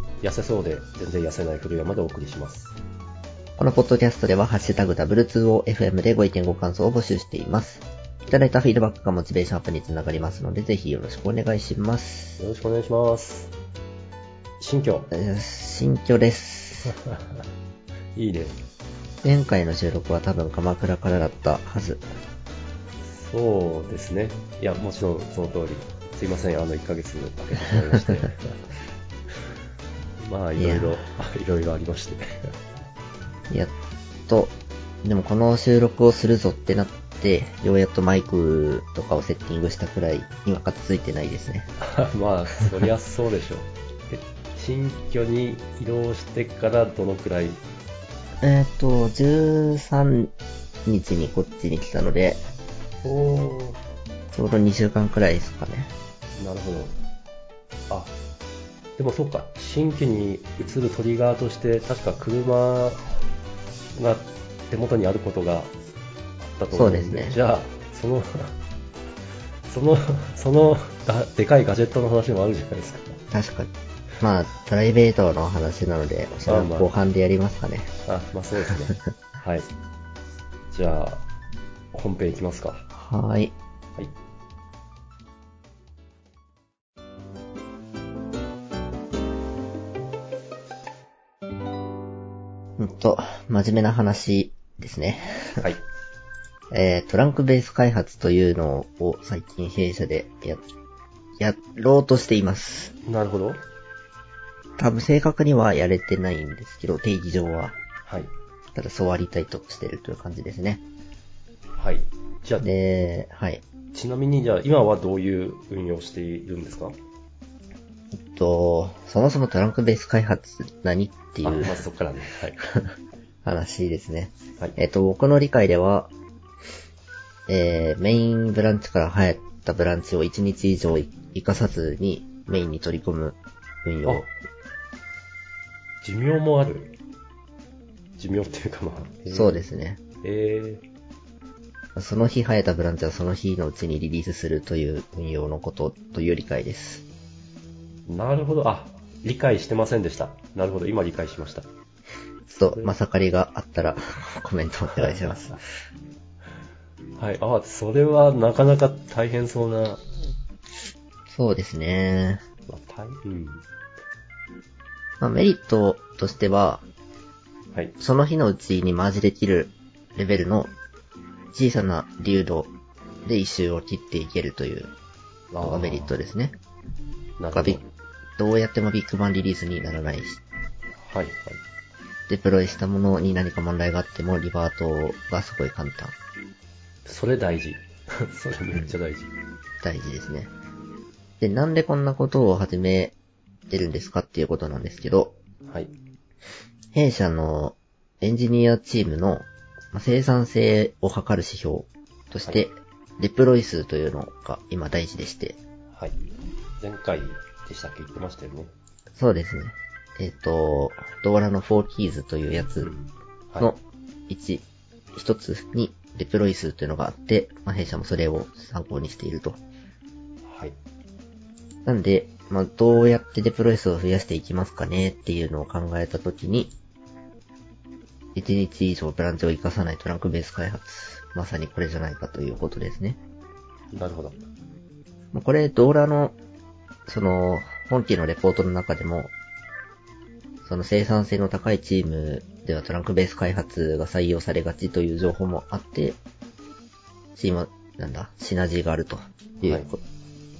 痩せそうで全然痩せない古山でお送りします。このポッドキャストではハッシュタグ W2OFM でご意見ご感想を募集しています。いただいたフィードバックがモチベーションアップにつながりますので、ぜひよろしくお願いします。よろしくお願いします。新居。えー新居です。いいね。前回の収録は多分鎌倉からだったはず。そうですね。いや、もちろんその通り。すいません、あの1ヶ月空けてしまいまして。 まあ、いろいろ、 いろいろありまして。 やっと、でもこの収録をするぞってなって、ようやっとマイクとかをセッティングしたくらいにはかついてないですね。まあ、そりゃそうでし ょう。え新居に移動してからどのくらいえっ、と、13日にこっちに来たので、おお。ちょうど2週間くらいですかね。なるほど。あ、でもそっか、新規に移るトリガーとして、確か車が手元にあることがあったと思うんで、そうですねじゃあ、その、 その、そのがでかいガジェットの話もあるじゃないですか。確かに。まあ、プライベートの話なので、それは後半でやりますかね。あ、まあそうです ね。はい。じゃあ、本編いきますか。はーい。はい。うんと、真面目な話ですね。はい。えー、トランクベース開発というのを最近弊社でや、やろうとしています。なるほど。多分正確にはやれてないんですけど、定義上は。はい。ただ、そうありたいとしてるという感じですね。はい。じゃあ、で、はい。ちなみに、じゃあ、今はどういう運用をしているんですかえっと、そもそもトランクベース開発って何っていあまうずそこからね。 はい。話ですね。はい。えっと、僕の理解では、えー、メインブランチから生えたブランチを1日以上生かさずにメインに取り込む運あ用。、寿命もある寿命っていうかまあ。えーそうですね。えその日生えたブランチはその日のうちにリリースするという運用のことという理解です。ー、なるほど。あ、理解してませんでした。なるほど。今理解しました。ちょっと、まさかりがあったら コメントお願いします。はい。あ、それはなかなか大変そうな。まそうですね。あ、大うん。まあ、メリットとしては、はい。その日のうちにマージできるレベルの小さな流動で一周を切っていけるというのがメリットですね。なるがほど。ビどうやってもビッグバンリリースにならないし、はい。はい。デプロイしたものに何か問題があってもリバートがすごい簡単。それ大事。 それめっちゃ大事。大事ですね。で、なんでこんなことを始めてるんですかっていうことなんですけど、はい。弊社のエンジニアチームのまあ生産性を測る指標として、デプロイ数というのが今大事でして、はい。前回でしたっけ言ってましたよね。そうですね。えっ、と、ドーラの4キーズというやつはい。の1、一つにデプロイ数というのがあって、まあ、弊社もそれを参考にしていると。はい。なんで、まあ、どうやってデプロイ数を増やしていきますかねっていうのを考えたときに、1日以上ブランチを活かさないトランクベース開発。まさにこれじゃないかということですね。なるほど。まあこれ、ドーラの、その、本機のレポートの中でも、その生産性の高いチームではトランクベース開発が採用されがちという情報もあって、チーム、なんだ、シナジーがあるという、はい